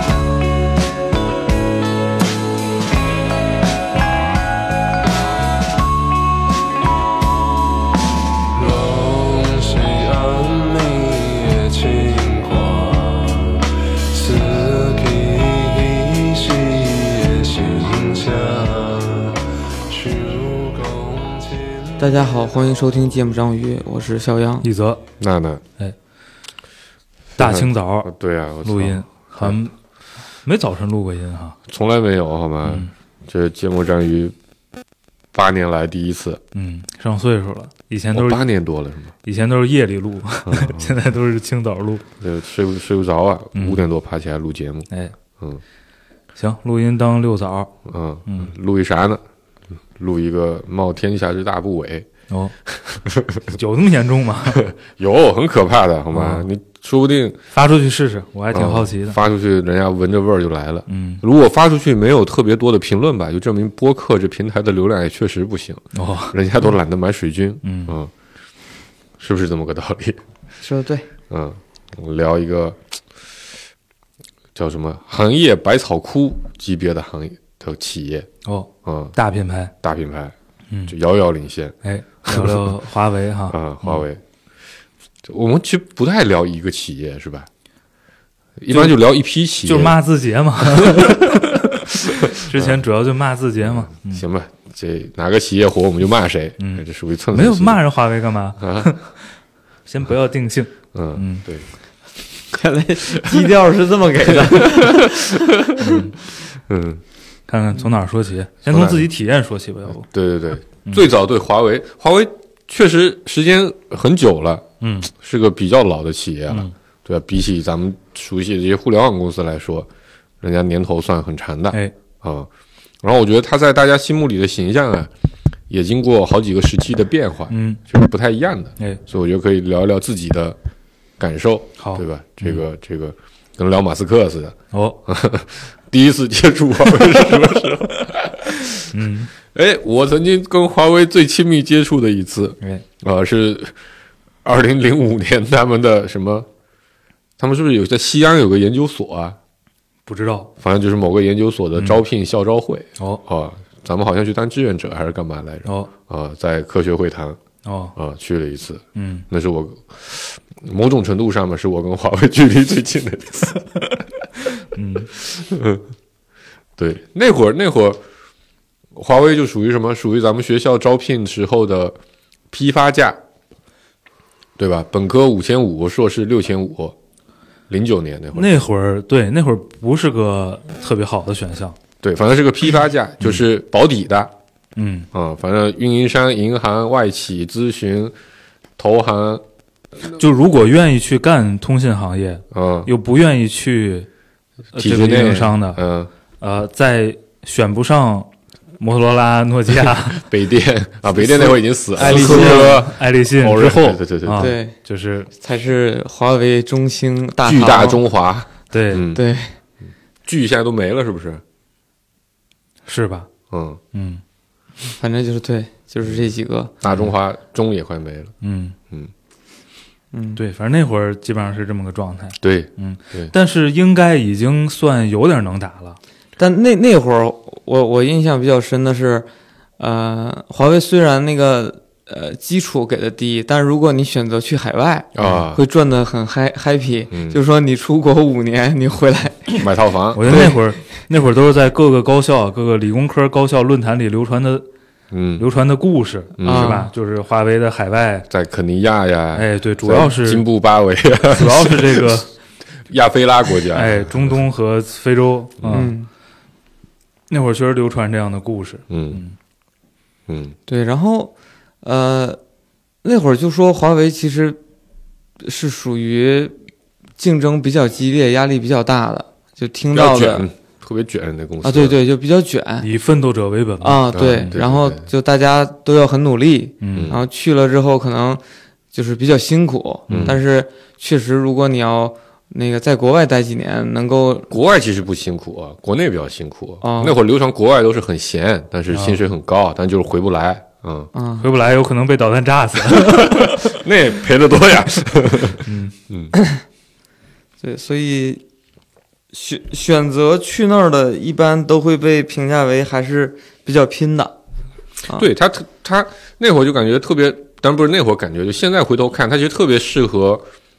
梦是暗暝的情歌，思起彼时的心情，想讲真。大家好，欢迎收听《芥末章鱼》，我是肖央。一泽，娜娜，大清早啊对呀、啊，我操哦录音，好像没早晨录过音哈。从来没有好吗？嗯这是芥末章鱼八年来第一次，嗯，上岁数了，以前我都哦八嗯是年多了是吗？以前都是夜里录， 现在都是清早录。这睡不睡不着啊，嗯五点多爬起来录节目，哎，嗯行，录音当六早嗯嗯录一啥呢？录一个冒天下之大不韪，哦，有那么严重吗？ 有很可怕的好吗？嗯你说不定发出去试试，我还挺好奇嗯的。发出去人家闻着味儿就来了。嗯，如果发出去没有特别多的评论吧，就证明播客这平台的流量也确实不行，哦，人家都懒得买水军，嗯嗯，是不是这么个道理？说的对，嗯，我聊一个叫什么行业百草枯级别的行业的企业，哦，嗯，大品牌，大品牌，嗯就遥遥领先 哎，聊聊华为哈啊、。华嗯为。就我们其实不太聊一个企业是吧？一般就聊一批企 业，就骂字节 嘛，之前主要就骂字节嘛，嗯行吧？这哪个企业火我们就骂谁，嗯这属于蹭没有蹭骂人华为干嘛？啊， 先不要定性，嗯嗯对，看来 基调是这么给的。 嗯，看看从哪儿说起，先从哪从儿啊自己体验说起吧，要不？对对对，最早对华为，华为确实时间很久了，嗯是个比较老的企业了，嗯对吧？比起咱们熟悉的这些互联网公司来说，人家年头算很长的啊、哎，嗯然后我觉得他在大家心目里的形象啊，也经过好几个时期的变化，嗯，就是不太一样的。哎，所以我觉得可以聊一聊自己的感受，好嗯对吧？这个、这个跟聊马斯克似的，哦，第一次接触华为是什么时候？ 嗯，哎，我曾经跟华为最亲密接触的一次，哎，啊，是二零零五年他们的什么？他们是不是有在西安有个研究所啊？不知道，反正就是某个研究所的招聘校招会、哦啊，咱们好像去当志愿者还是干嘛来着？哦啊，在科学会堂哦，啊去了一次，嗯，那是我某种程度上面是我跟华为距离最近的一次。 嗯， 对，那会儿那会儿，华为就属于什么？属于咱们学校招聘时候的批发价，对吧？本科五千五，硕士六千五，零九年那会儿，那会儿对，那会儿不是个特别好的选项，对，反正是个批发价，就是保底的。嗯，啊，反正运营商、银行、外企、咨询、投行，就如果愿意去干通信行业，嗯，又不愿意去、呃体这制个运内营商的，嗯，呃，在选不上摩托罗拉、诺 基亚、北电啊，北电那会儿已经死了，爱立思信科爱立信某啊之人后，对对对对啊对，就是才是华为、中兴、大巨大唐中华，对，嗯，对，巨现在都没了，是不是？是吧？嗯，嗯反正就是对，就是这几个。大中华中也快没了，嗯嗯嗯，对，反正那会儿基本上是这么个状态，对，但是应该已经算有点能打了，但那那会儿，我我印象比较深的是，呃，华为虽然那个呃基础给的低，但如果你选择去海外啊会赚的很嗨 happy，、嗯就是说你出国五年，你回来买套房，我觉得那会儿那会儿都是在各个高校、啊各个理工科高校论坛里流传的嗯，流传的故事，嗯是吧？就是华为的海外，在肯尼亚呀，哎，对，啊在主要是津布巴啊维、主要是这个， 亚非拉国家，哎，中东和非洲，嗯，嗯，那会儿确实流传这样的故事，嗯嗯对，然后呃，那会儿就说华为其实是属于竞争比较激烈、压力比较大的，就听比较到的卷，嗯特别卷那公司啊，对，对，就比较卷以奋斗者为本嘛。啊，对对然后对就大家都要很努力，嗯然后去了之后可能就是比较辛苦，嗯但是确实如果你要那个在国外待几年，能够国外其实不辛苦啊，国内比较辛苦啊哦那会儿流传国外都是很闲，但啊是薪水很高，但就是回不来。嗯，啊，回不来有可能被导弹炸死。 那赔的多呀。对，所以选选择去那儿的，一般都会被评价为还是比较拼的。啊对他特，他那会儿就感觉特别，当然不是那会儿感觉，就现在回头看，他其实特别适合，